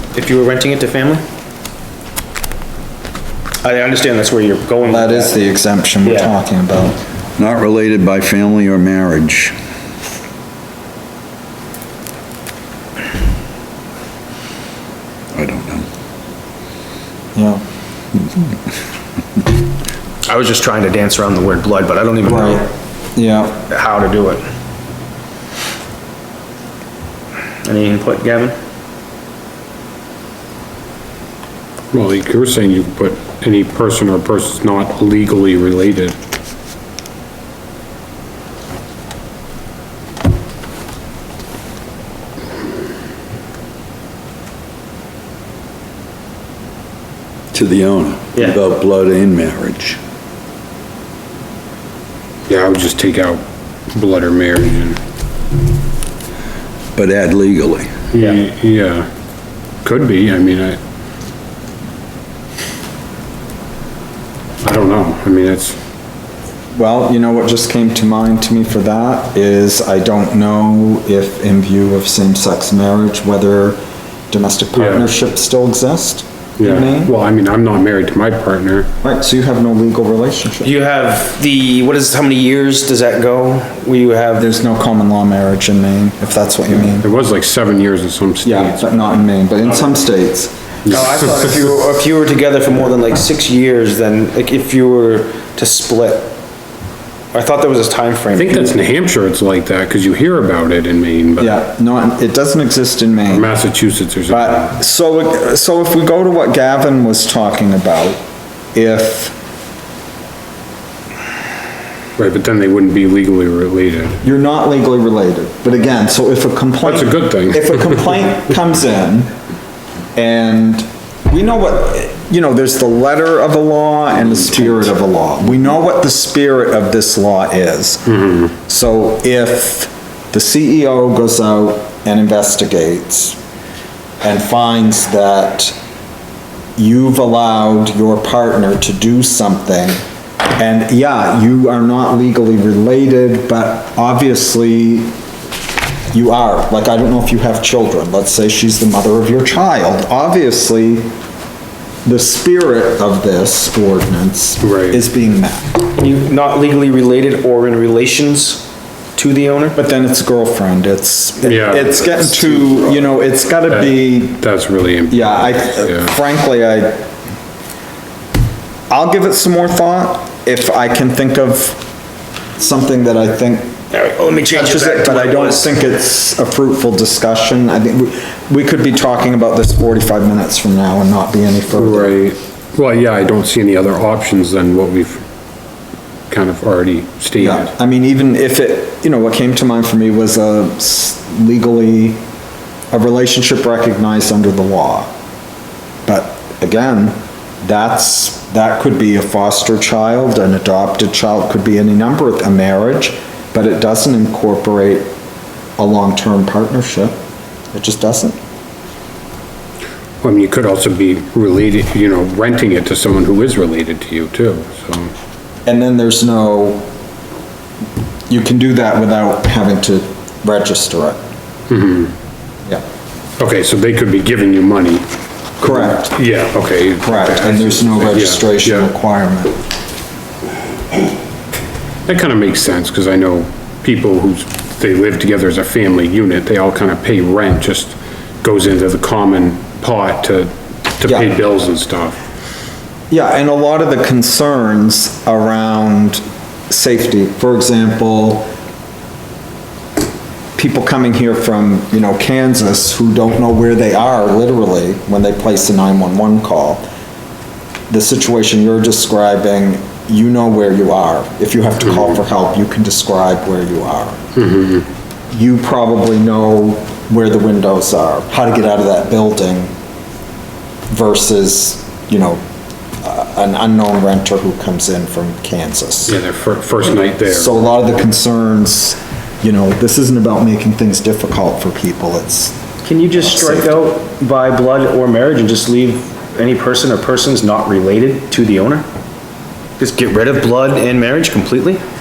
if you were renting it to family? I understand that's where you're going. with That is the exemption we're Yeah. talking about. Not related by family or marriage. I don't Yeah, know. I was just trying to dance around the word blood, but I don't even know right, yeah. how to do it. Any input, Gavin? Well, you're saying you put any person or persons not legally related. To the owner. Yeah. About blood and marriage. Yeah, I would just take out blood or marriage and, But add legally. Yeah. yeah, could be, I mean, I. I don't know, I mean, it's, Well, you know what just came to mind to me for that is I don't know if in view of same-sex marriage, whether domestic partnerships still exist in yeah, Maine. well, I mean, I'm not married to my partner. Right, so you have no legal relationship. You have the, what is, how many years does that go? Where you have, There's no common law marriage in Maine, if that's what you mean. It was like seven years in some Yeah, states. but not in Maine, but in some states. no, I thought if you, were- if you were together for more than like six years, then, like, if you were to split. I thought there was a time frame. I think that's New Hampshire, it's like that, because you hear about it in Maine, but Yeah, not, it doesn't exist in Maine. Massachusetts or something. But, so, so if we go to what Gavin was talking about, if Right, but then they wouldn't be legally related. you're not legally related, but again, so if a complaint. That's a good thing. If a complaint comes in and we know what, you know, there's the letter of a law and the spirit of a law. We know what the spirit of this law is. Mm-hmm. So if the CEO goes out and investigates and finds that you've allowed your partner to do something, and yeah, you are not legally related, but obviously you are. Like, I don't know if you have children, let's say she's the mother of your child. Obviously, the spirit of this ordinance Right. is being met. You not legally related or in relations to the owner? But then it's girlfriend, it's, Yeah. it's getting too, you know, it's gotta be That's really. im- Yeah, Yeah. I, frankly, I, I'll give it some more thought if I can think of something that I think All right, let me change touches it, but I don't think it's a fruitful discussion. I think we, we could be talking about this forty-five minutes from now and not be any further. Right, well, yeah, I don't see any other options than what we've kind of already Yeah, stated. I mean, even if it, you know, what came to mind for me was a s- legally, a relationship recognized under the law. But again, that's, that could be a foster child, an adopted child, could be any number of, a marriage, but it doesn't incorporate a long-term partnership. It just doesn't. I mean, you could also be related, you know, renting it to someone who is related to you too, so. And then there's no, you can do that without having to register it. Mm-hmm. Yeah. Okay, so they could be giving you money. Correct, Yeah, okay. correct, and there's no Yeah, registration yeah. requirement. That kind of makes sense, because I know people who, they live together as a family unit, they all kind of pay rent, just goes into the common pot to, to Yeah. pay bills and stuff. Yeah, and a lot of the concerns around safety, for example, people coming here from, you know, Kansas who don't know where they are literally when they place a 911 call. The situation you're describing, you know where you are. If you have to call for help, you can describe where you are. you probably know where the windows are, how to get out of that building versus, you know, uh, an unknown renter who comes in from Kansas. Yeah, their fir- first night there. So a lot of the concerns, you know, this isn't about making things difficult for people, it's, Can you just strike out by blood or marriage and just leave any person or persons not related to the owner? Just get rid of blood and marriage completely?